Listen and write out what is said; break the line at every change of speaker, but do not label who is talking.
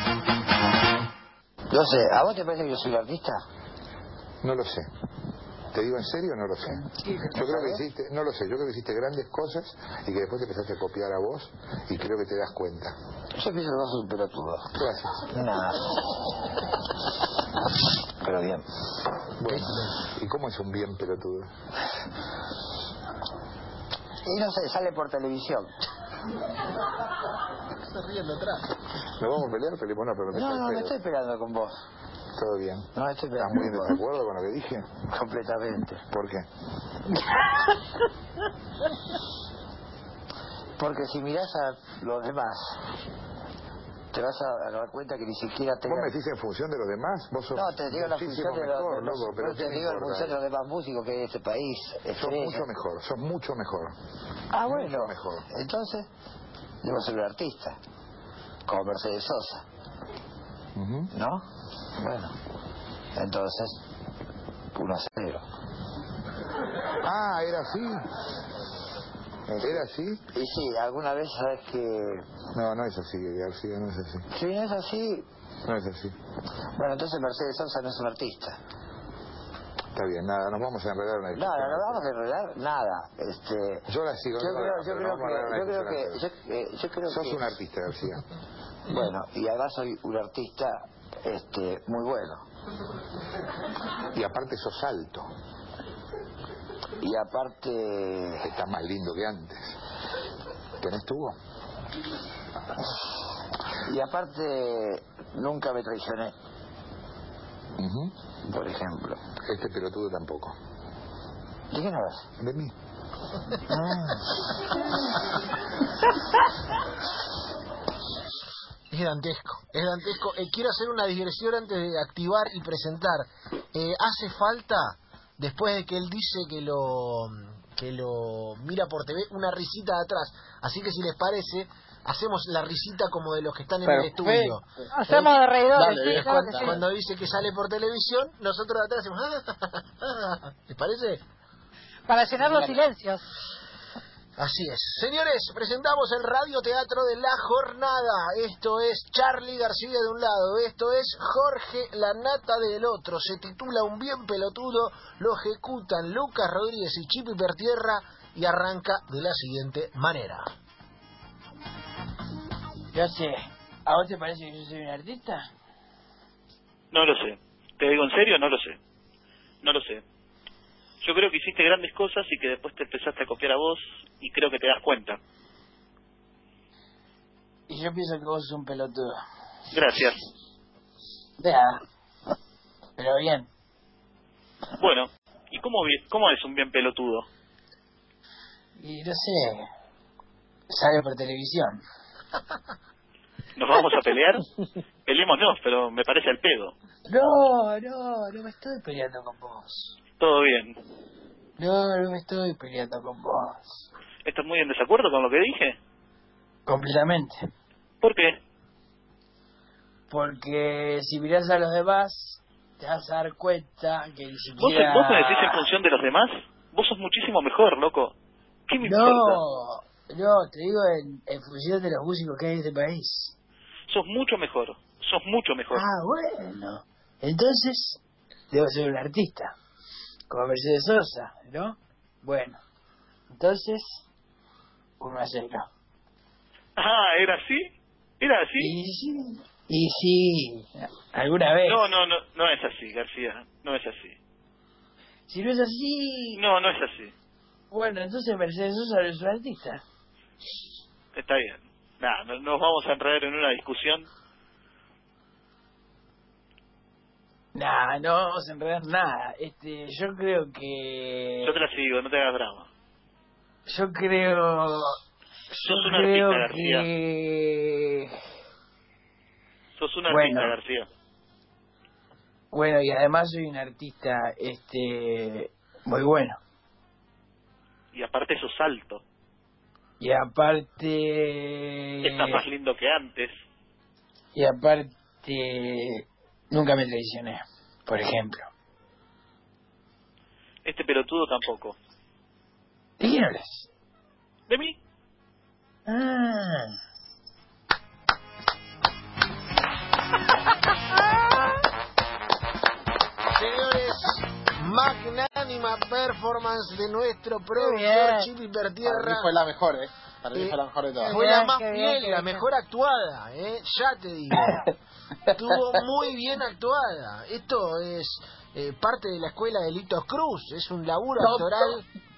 No sé, ¿a vos te parece que yo soy artista?
No lo sé. Te digo en serio, no lo sé. Yo creo que hiciste, no lo sé, yo creo que hiciste grandes cosas y que después te empezaste a copiar a vos y creo que te das cuenta.
Yo pienso que vas un pelotudo.
Gracias.
Nada. Pero bien.
Bueno, ¿y cómo es un bien pelotudo?
Y no sé, sale por televisión.
¿Nos vamos a pelear? Peleemos, no, pero no te
No, no, no
pedo.
estoy peleando con vos.
Todo bien.
No estoy
¿Estás
peleando
muy en
con vos.
desacuerdo con lo que dije?
Completamente.
¿Por qué?
Porque si mirás a los demás, te vas a dar cuenta que ni siquiera te...
¿Vos me decís en función de los demás? Vos sos
No, te digo la
muchísimo
función de los,
mejor,
de los-
loco, pero
te
¿qué me
digo la
importa?
función de los demás músicos que hay en este país.
Sos
estrellas.
mucho mejor, sos mucho mejor.
Ah, bueno.
Mucho mejor.
Entonces, yo soy un artista, como Mercedes Sosa,
Ujú.
¿no? Bueno, entonces, 1 a 0.
Ah, era así. ¿Era así?
Y sí, alguna vez sabes que,
No, no es así, García, no es así.
si no es así,
No es así.
Bueno, entonces Mercedes Sosa no es un artista.
Está bien, nada, nos vamos a enredar en el
No, no, no vamos a enredar nada. Este,
Yo la sigo.
yo
no la
creo,
conozco,
yo
pero
creo
vamos a
que, yo
enredar
creo que, yo,
en el personaje.
eh, yo creo
Sos
que-
un artista, García.
Bueno, y además soy un artista este, muy bueno.
Y aparte sos alto.
Y aparte,
Estás más lindo que antes. ¿Tenés tubo?
y aparte nunca me traicioné,
Ujú.
por ejemplo.
Este pelotudo tampoco.
¿De qué no vas?
De mí.
Es dantesco, es dantesco. Eh, quiero hacer una digresión antes de activar y presentar. Eh, hace falta, después de que él dice que lo que lo mira por TV, una risita de atrás. Así que si les parece, hacemos la risita como de los que están en el
Perfecto.
estudio.
Hacemos de reidores,
Dale,
sí, claro que
descuenta.
sí.
Cuando dice que sale por televisión, nosotros de atrás hacemos... ¿Les parece?
Para llenar los silencios.
Así es. Señores, presentamos el radioteatro de la jornada. Esto es Charlie García de un lado, esto es Jorge La Nata del otro. Se titula Un bien pelotudo, lo ejecutan Lucas Rodríguez y Chipi Pertierra y arranca de la siguiente manera.
Yo sé. ¿A vos te parece que yo soy un artista?
No lo sé. Te digo en serio, no lo sé. No lo sé. Yo creo que hiciste grandes cosas y que después te empezaste a copiar a vos y creo que te das cuenta.
Y yo pienso que vos sos un pelotudo.
Gracias.
Vea. Pero bien.
Bueno, ¿y cómo, vi- cómo es un bien pelotudo?
Y no sé. Sale por televisión.
¿Nos vamos a pelear? Peleémonos, pero me parece al pedo.
No, no, no me estoy peleando con vos.
Todo bien.
No, no me estoy peleando con vos.
¿Estás muy en desacuerdo con lo que dije?
Completamente.
¿Por qué?
Porque si mirás a los demás, te vas a dar cuenta que ni
¿Vos,
siquiera...
vos me decís en función de los demás? Vos sos muchísimo mejor, loco. ¿Qué me importa?
No, no, te digo en, en función de los músicos que hay en este país.
Sos mucho mejor. Sos mucho mejor.
Ah, bueno. Entonces, debo ser un artista. Como Mercedes Sosa, ¿no? Bueno. Entonces, uno a cero.
Ah, ¿era así? ¿Era así?
Y sí, y sí, alguna vez.
No, no, no, no es así, García. No es así.
Si no es así,
No, no es así.
bueno, entonces Mercedes Sosa no es un artista.
Está bien. Nada, no- nos vamos a enredar en una discusión.
Nah, no vamos a enredar nada. Este, yo creo que...
Yo te la sigo, no te hagas drama.
Yo creo.
Sos un
Yo creo
artista, García.
que.
Sos un artista,
Bueno.
García.
Bueno, y además soy un artista este muy bueno.
Y aparte sos alto.
Y aparte.
Estás más lindo que antes.
Y aparte. Nunca me traicioné, por ejemplo.
Este pelotudo tampoco.
¿De quién hablas?
¿De mí?
Ah.
Señores, magnánima performance de nuestro
bien.
productor Chipi Pertierra.
Para mí fue la mejor, ¿eh? Para mí
Eh,
fue la mejor de todas.
Fue
Qué
la
bien,
más
qué bien,
fiel,
qué
la
bien.
mejor actuada, ¿eh? ya te digo. Estuvo muy bien actuada. Esto es eh, parte de la escuela de Litos Cruz. Es un laburo actoral